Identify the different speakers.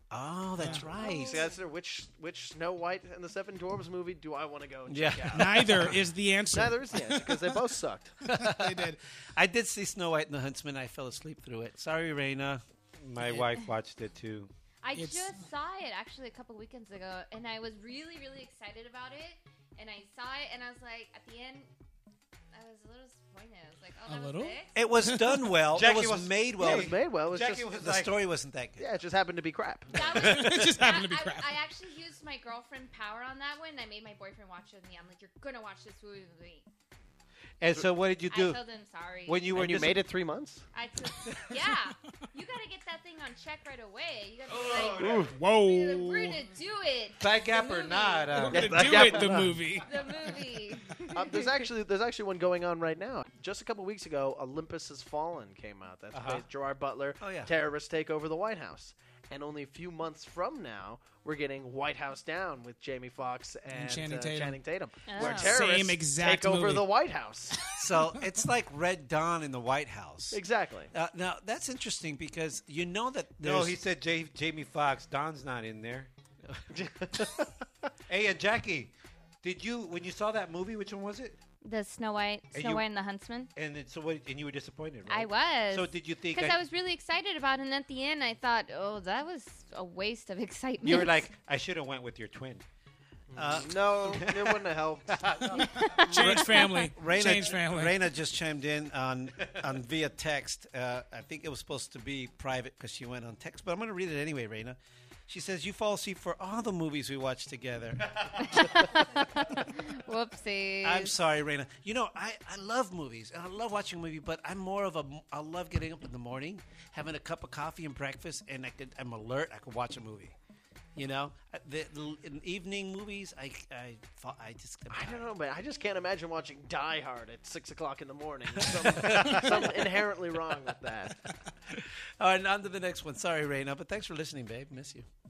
Speaker 1: Oh, that's right.
Speaker 2: So that's which which Snow White and the Seven Dwarves movie do I want to go? And Check
Speaker 1: Yeah.
Speaker 2: out?
Speaker 3: Neither is the answer.
Speaker 2: Neither is the answer because they both sucked.
Speaker 1: they did. I did see Snow White and the Huntsman. I fell asleep through it. Sorry, Raina.
Speaker 4: My wife watched it too.
Speaker 5: I
Speaker 4: It's-
Speaker 5: just saw it actually a couple weekends ago, and I was really, really excited about it. And I saw it, and I was like, at the end, I was a little disappointed. I was like, oh, that was it?
Speaker 1: It was done well.
Speaker 2: Jackie
Speaker 1: it was,
Speaker 2: was-
Speaker 1: made well.
Speaker 2: Yeah, it was made well. It was
Speaker 1: Jackie
Speaker 2: just-
Speaker 1: was the
Speaker 2: like-
Speaker 1: story wasn't that good.
Speaker 2: Yeah, it just happened to be crap.
Speaker 5: That was-
Speaker 2: be
Speaker 5: I-
Speaker 2: crap.
Speaker 5: I, actually used my girlfriend power on that one. and I made my boyfriend watch it with me. I'm like, you're gonna watch this movie with me.
Speaker 1: And so, what did
Speaker 5: you I do? told him sorry.
Speaker 2: When you were
Speaker 5: And you
Speaker 2: you made it three months.
Speaker 5: I took, yeah, you gotta get that thing on check right away. You gotta be
Speaker 4: Oh,
Speaker 5: like,
Speaker 1: Whoa.
Speaker 5: we're gonna do it.
Speaker 1: Thigh gap or not?
Speaker 2: uh,
Speaker 1: We're
Speaker 2: Thigh
Speaker 1: gonna do
Speaker 2: Gap
Speaker 1: it,
Speaker 2: or
Speaker 1: the
Speaker 2: Not.
Speaker 1: movie.
Speaker 5: The movie.
Speaker 2: Uh, there's actually there's actually one going on right now. Just a couple weeks ago, Olympus Has Fallen came out. That's
Speaker 1: Uh-huh.
Speaker 2: based- Gerard Butler.
Speaker 1: Oh, yeah.
Speaker 2: Terrorists take over the White House, and only a few months from now, we're getting White House Down with Jamie Foxx and,
Speaker 3: Channing
Speaker 2: uh,
Speaker 3: Tatum.
Speaker 2: Channing Tatum, where
Speaker 3: Oh.
Speaker 2: terrorists
Speaker 3: Same exact
Speaker 2: take over
Speaker 3: movie.
Speaker 2: the White House.
Speaker 1: So it's like Red Dawn in the White House.
Speaker 2: Exactly.
Speaker 1: Uh, now that's interesting because you know that.
Speaker 4: No,
Speaker 1: there's-
Speaker 4: he said J- Jamie Foxx. Don's not in there. hey, and Jackie, did you when you saw that movie? Which one was it?
Speaker 5: The Snow White,
Speaker 4: And
Speaker 5: Snow
Speaker 4: you-
Speaker 5: White and the Huntsman.
Speaker 4: And then, so what? And you were disappointed, right?
Speaker 5: I was.
Speaker 4: So did you think?
Speaker 5: Because I, was really excited about it, and at the end, I thought, oh, that was a waste of excitement.
Speaker 4: You were like, I should have went with your twin.
Speaker 1: Uh,
Speaker 2: no, it wouldn't have helped.
Speaker 3: Change family.
Speaker 1: Raina,
Speaker 3: Change family.
Speaker 1: Raina just chimed in on, on via text. Uh, I think it was supposed to be private because she went on text, but I'm going to read it anyway, Raina. She says, You fall asleep for all the movies we watch together.
Speaker 5: whoopsie.
Speaker 1: I'm sorry, Raina. You know, I, I love movies and I love watching a movie, but I'm more of a I love getting up in the morning, having a cup of coffee and breakfast, and I could I'm alert. I could watch a movie. You know, I- the, the in evening movies, I I thought I just
Speaker 2: I don't know, man. I just can't imagine watching Die Hard at six o'clock in the morning. Something, something inherently wrong with that.
Speaker 1: All right, on to the next one. Sorry, Raina, but thanks for listening, babe. Miss you.